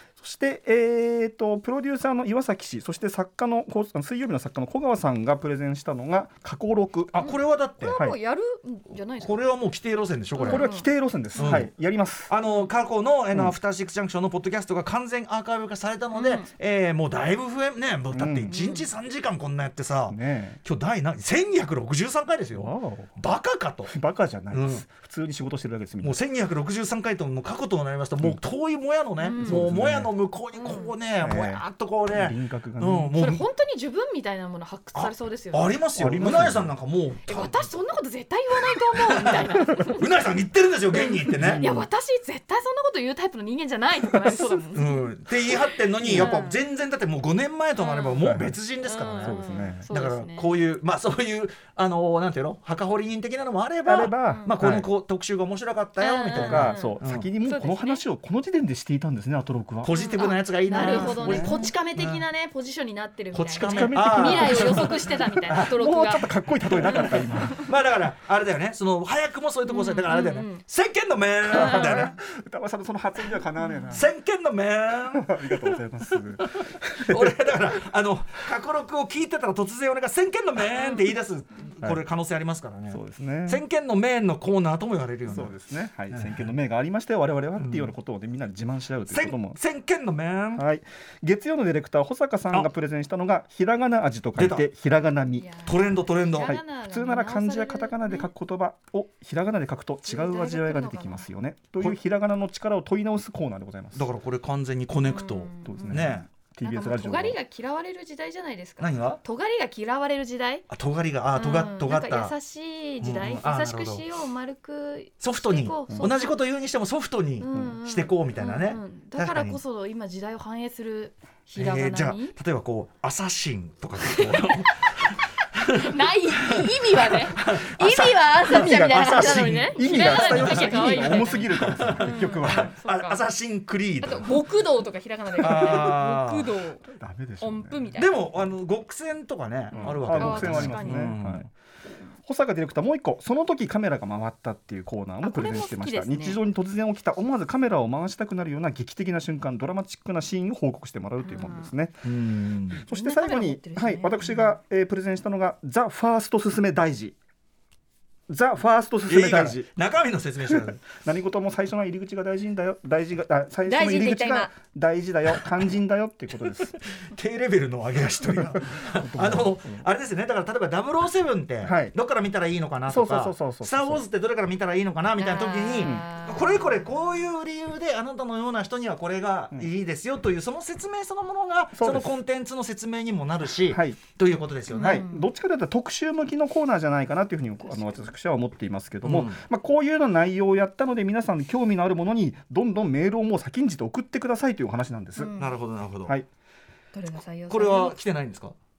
そして、えー、とプロデューサーの岩崎氏そして作家のこう水曜日の作家の小川さんがプレゼンしたのが「加工録」あこれはだって、これはもうやるんじゃないですか。これはもう規定路線でしょこれこれは規定路線です、うんはいやりますあの過去の「えーのうんアフターシックスジャンクション」のポッドキャストが完全アーカイブ化されたので、うんえーもうだいぶ増えねもうだって1日3時間こんなやってさ、ね今日第何1263回ですえよわおバカかと。バカじゃないです、うん普通に仕事してるだけですみんもうな1263回ともう過去となりますともう遠いもやのね、うんもうもやの向こうにこうね、うんもやっとこうね、輪郭がうん、ね、もそうれ本当に自分みたいなもの発掘されそうですよあね。りますよありますうよなえさんなんかもう え私そんなこと絶対言わないと思うみたいな。うなえさん言ってるんですよ現に言ってねいや私絶対そんなこと言うタイプの人間じゃないとかなりそうだもん。うん、って言い張ってんのに、うんやっぱ全然だってもう5年前となればもううん別人ですからそねう。ですねそうだかでらすねこういうまあそういうあのなんていうの墓掘り人的なのもあればあれば、まあこのはいこう、特集が面白かったよみたいとな、か、うんそう、うん先にもうこそうですねの話をこの時点でしていたんですねアトロクはポジティブなやつがいいな。なるほどねこ。こち亀的なねポジションになってるみたいな。こち亀こち亀的あな未ー来を予測してたみた いなトロもッうクちょっとが。かっこいい例えなかった今 まあだからあれだよねその早くもそういうところさだからあれだよね、うんうん先見の面だよね歌丸さんのその発音ではかなわねえ な、先見の面ありがとうござい ます俺だからあの過去録を聞いてたら突然俺が先見の面って言い出すこれ可能性ありますからね、そうですね先見の面のコーナーとも言われるよねそうですね。はい、先見の明がありましたよ、我々はっていうようなことをね、みんなで自慢し合うということ先も。先見の面はい、月曜のディレクター保坂さんがプレゼンしたのがひらがな味と書い出てひらがなみいやトレンドトレンド、はいひらがなが、普通なら漢字やカタカナで書く言葉をひらがなで書くと違う味わいが出てきますよねというひらがなの力を問い直すコーナーでございますだからこれ完全にコネクト、うんそうですねねなんかも TBS うラジオ尖りが嫌われる時代じゃないですか何が尖りが嫌われる時代あ尖りがあ尖うん尖っなんか優たしい時代、うんうんあー優しなるくほどしよう丸くソフトにしてこうそう同じこと言うにしてもソフトにうんうんしてこうみたいなねうんうんだからこそ今時代を反映するひらがなに、えーじゃあ例えばこう「アサシン」とかでこう ない意味は ね意味は朝ちゃんみたいな話なのにね意味がひらが伝なにえ書けばよう可愛いみた意味いがな重すぎるからさ結局 はねそうあかアサシンクリーあドと極道とかひらがなであー極道ダメでしょうね音符みたいなでもあの極戦とかね、うんあるわけあ独占はありま確かすね、にはい保坂ディレクターもう一個その時カメラが回ったっていうコーナーもプレゼンしてましあた、これも好きですね日常に突然起きた思わずカメラを回したくなるような劇的な瞬間ドラマチックなシーンを報告してもらうというものですね、うんそして最後みんなカメラ持っにて、るしねはい、私が、えープレゼンしたのが「ザ・ファーストすすめ大事」ザ・ファーストすすいめいか大ら事中身の説明してください何事も最初の入り口が大事んだよ大事があ最大初の事っ入てり言った口今が大事だよ肝心だよっていう ことです低レベルの上げ足取り があのあれですねだから例えば007って、はいどっから見たらいいのかなとかそうそうそうそうそうスター・ウォーズ」ってどれから見たらいいのかなみたいな時にあーこれこれこういう理由であなたのような人にはこれがいいですよというその説明そのものがそそうでのすコンテンツの説明にもなるし、はいということですよね。はいうんどっちかというと特集向きのコーナーじゃないかなというふうにあの私は思っていますけども、うんまあ、こういうの内容をやったので皆さん興味のあるものにどんどんメールをもう先んじて送ってくださいというお話なんです。うんなるほどなるほど、はいどれが採用これは来てないんですか